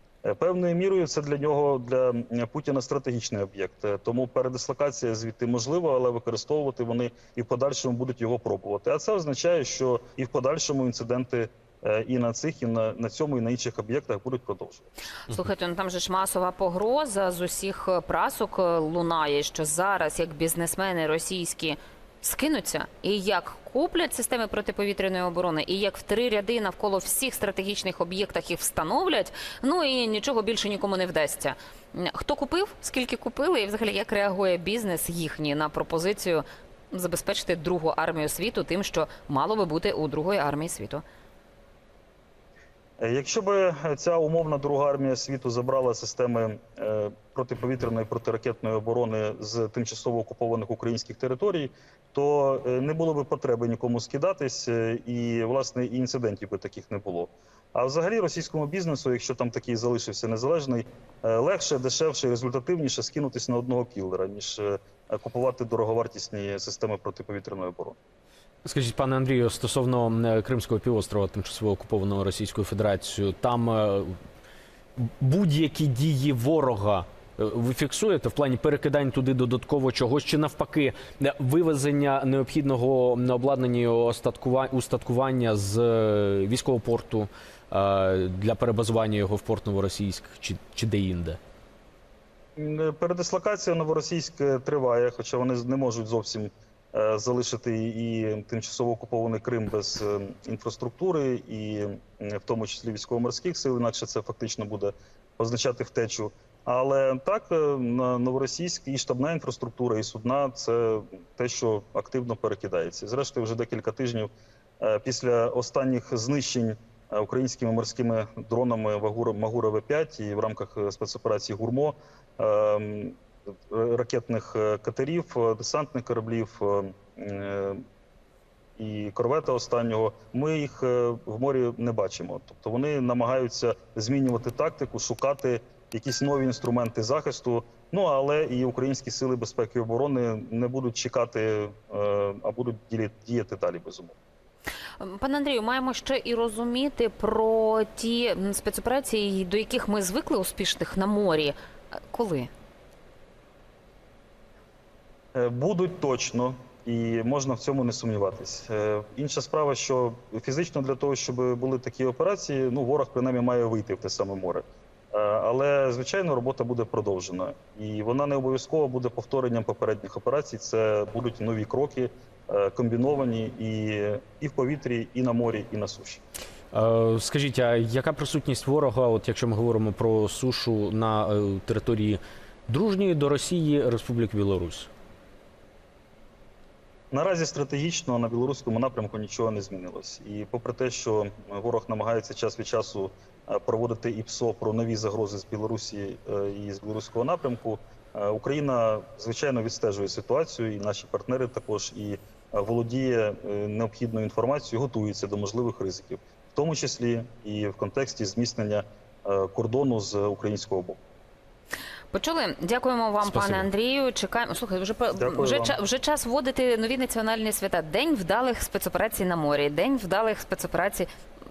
Е, Певною мірою це для нього для Путіна стратегічний об'єкт. Е, Тому передислокація звідти можлива, але використовувати вони і в подальшому будуть його пробувати. А це означає, що і в подальшому інциденти е, і на цих, і на, на цьому, і на інших об'єктах будуть продовжувати. Слухайте, ну там же ж масова погроза з усіх е, прасок е, лунає, що зараз як бізнесмени російські скинуться і як куплять системи протиповітряної оборони, і як в три ряди навколо всіх стратегічних об'єктах їх встановлять. Ну і нічого більше нікому не вдасться. Хто купив, скільки купили, і взагалі як реагує бізнес їхній на пропозицію забезпечити другу армію світу тим, що мало би бути у другої армії світу. Е, Якщо б ця умовна друга армія світу забрала системи е, протиповітряної протиракетної оборони з тимчасово окупованих українських територій, то е, не було б потреби нікому скидатись, е, і власне і інцидентів би таких не було. А взагалі російському бізнесу, якщо там такий залишився незалежний, е, легше, дешевше і результативніше скинутись на одного кілера, ніж е, купувати дороговартісні системи протиповітряної оборони. Скажіть, пане Андрію, стосовно е, Кримського півострова, тимчасово окупованого Російською Федерацією, там е, будь-які дії ворога е, ви фіксуєте в плані перекидань туди додатково чогось, чи навпаки вивезення необхідного обладнання і устаткування з військового порту для перебазування його в порт Новоросійськ чи, чи де-інде? М, Передислокація новоросійськ е, триває, хоча вони не можуть зовсім залишити і тимчасово окупований Крим без е, інфраструктури, і в тому числі військово-морських сил, інакше це фактично буде означати втечу. Але так, е, новоросійськ і штабна інфраструктура, і судна це те, що активно перекидається. Зрештою, вже декілька тижнів е, після останніх знищень е, українськими морськими дронами Магура В-5 і в рамках е, спецоперації Гурмо ем, е, ракетних е, катерів, е, десантних кораблів е, е, і корвета останнього, ми їх е, в морі не бачимо. Тобто вони намагаються змінювати тактику, шукати якісь нові інструменти захисту. Ну але і українські сили безпеки і оборони не будуть чекати, е, а будуть діяти далі безумовно. Пане Андрію, маємо ще і розуміти про ті спецоперації, до яких ми звикли успішних на морі. Е, Коли? Е, Будуть точно, і можна в цьому не сумніватись. Е, Інша справа, що фізично для того, щоб були такі операції, ну ворог принаймні має вийти в те саме море. Е, Але звичайно робота буде продовжена, і вона не обов'язково буде повторенням попередніх операцій. Це будуть нові кроки, комбіновані і, і в повітрі, і на морі, і на суші. Скажіть, а яка присутність ворога, от якщо ми говоримо про сушу на території дружньої до Росії Республіки Білорусь? Наразі стратегічно на білоруському напрямку нічого не змінилось. І попри те, що ворог намагається час від часу е, проводити ІПСО про нові загрози з Білорусі е, і з білоруського напрямку, е, Україна звичайно відстежує ситуацію, і наші партнери також і володіє необхідною інформацією, готується до можливих ризиків, в тому числі і в контексті зміцнення кордону з українського боку. Почули? Дякуємо вам, Спасибо. пане Андрію. Чекаємо. Слухай, вже Дякую вже, вам. ча- вже час вводити нові національні свята. День вдалих спецоперацій на морі, день вдалих спецоперацій.